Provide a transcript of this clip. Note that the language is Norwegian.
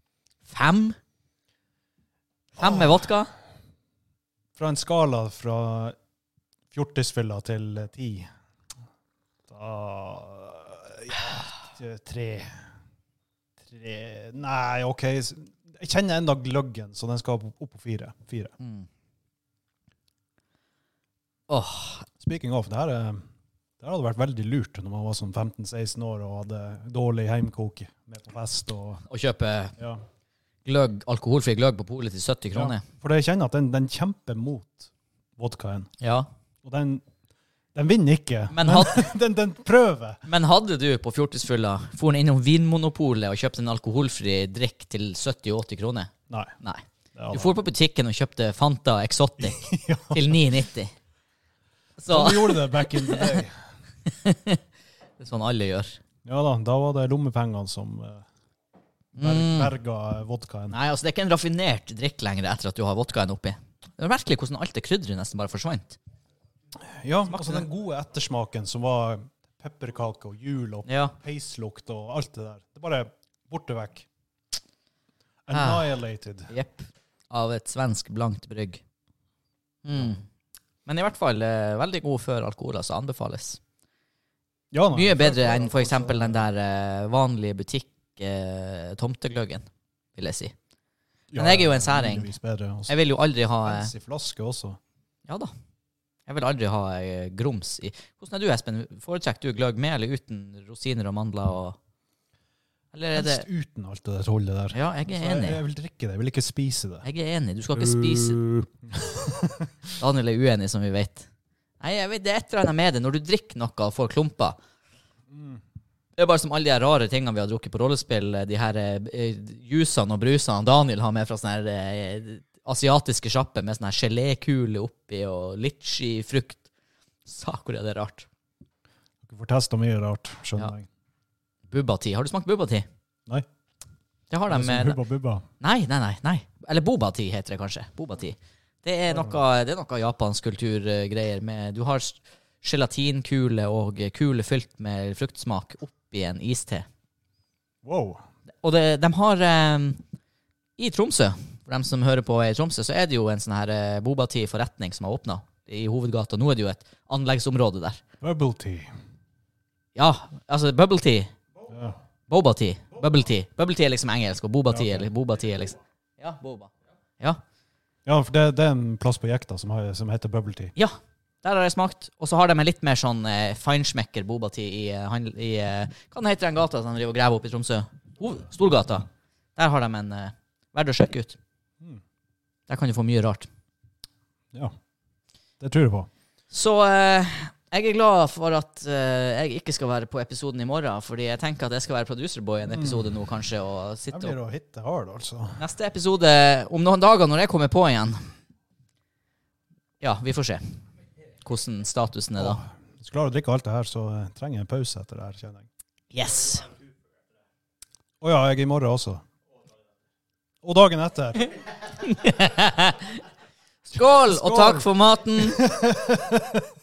Fem? Fem med vodka? Fra en skala fra fjortisfylla til eh, ti Da ja, tre. tre Nei, OK. s- Jeg kjenner enda gløggen, så den skal opp opp på fire. fire. Åh, Speaking of, det her, er- det her hadde vært veldig lurt når man var sånn 15-16 år og hadde dårlig heimkok med på fest. og... Å kjøpe Ja. gløgg, alkoholfri gløgg på polet til 70 kroner. For jeg kjenner at den, den kjemper mot vodkaen. Ja. Og den, Den vinner ikke. Men, had, Den, den prøver. men hadde du på fjortisfylla foren innom Vinmonopolet og kjøpt en alkoholfri drikk til 70-80 kroner? Nei. Nei. det hadde Du for på butikken og kjøpte Fanta Exotic til 9,90. Så Sånn vi gjorde det back in the day. det er sånn alle gjør. Ja da, da var det lommepengene som eh, berg, Mm. berga eh, vodkaen. Nei, altså det er ikke en raffinert drikk lenger etter at du har vodkaen oppi. Det er merkelig hvordan alt det krydderet nesten bare forsvant. Ja, altså den gode ettersmaken som var pepperkake og jul og Ja. peislukt og alt det der. Det er bare borte vekk. Ah. Annihilated. Jepp. Av et svensk blankt brygg. Mm. Men i hvert fall eh, veldig god før alkohol, altså. Anbefales. Ja, nei, Mye jeg bedre føler enn at- for eksempel den der eh, vanlige butikk-tomtegløggen, vil jeg si. Ja, Men jeg er jo en altså- ja, særing. mye Bedre, og så Jeg vil jo aldri ha eh, fancy flaske også. Ja da. Jeg vil aldri ha eh, grums i Hvordan er du, Espen? Foretrekker du gløgg med eller uten rosiner og mandler og Eller er det Helst uten alt det der holdet der. Ja, jeg Så er jeg, enig. jeg vil drikke det, jeg vil ikke spise det. Jeg er enig. Du skal ikke spise Øh. Daniel er uenig, som vi vet. Nei, jeg vet, Det er et eller annet med det når du drikker noe og får klumper. Mm. Det er bare som alle de her rare tingene vi har drukket på rollespill. eh, De her eh, eh, jusene og brusene Daniel har med fra sånne her eh, asiatiske sjapper med sånne her gelékule oppi og litchi-frukt. Sakura, det er rart. Du får testa mye rart, skjønner Ja. jeg. Bubba-ti. Har du smakt bubba-ti? Nei. Det har de Det er som med Hubba Bubba. Nei, nei, nei. nei. Eller Boba-ti heter det kanskje. Boba-ti. Det er noe, det er noe japansk kulturgreier med Du har s- gelatinkule og kule fylt med fruktsmak oppi en iste. Wow. Og det, de har eh, I Tromsø, for dem som hører på i Tromsø, så er det jo en sånn her eh, Boba-ti-forretning som har åpna i hovedgata. Nå er det jo et anleggsområde der. Bubble tea. Ja, altså bubble-tea. Ja. Boba tea. Bubble tea. Bubble tea er liksom engelsk, og boba tea er, li- boba tea er liksom Ja, boba. Ja. Ja, for det, det er en plass på Jekta som, har, som heter Bubble Tea. Ja, der har jeg smakt. Og så har de en litt mer sånn eh, feinschmecker boba tea i, eh, handel- i eh, Hva den heter den gata som de driver og graver opp i Tromsø? Hov- Storgata. Der har de en eh, verdt å sjekke ut. Hmm. Der kan du få mye rart. Ja. Det tror jeg på. Så eh, jeg er glad for at eh, jeg ikke skal være på episoden i morgen, fordi jeg tenker at jeg skal være producerboy i en episode nå, kanskje, og Jeg sitte blir og å hitte hard, altså. Neste episode om noen dager, når jeg kommer på igjen Ja, vi får se hvordan statusen er da. Hvis du klarer å drikke alt det her, så eh, trenger jeg en pause etter det her, kjenner jeg. Yes. Å ja, jeg er i morgen også. Og dagen etter. Skål, og Skål. takk for maten.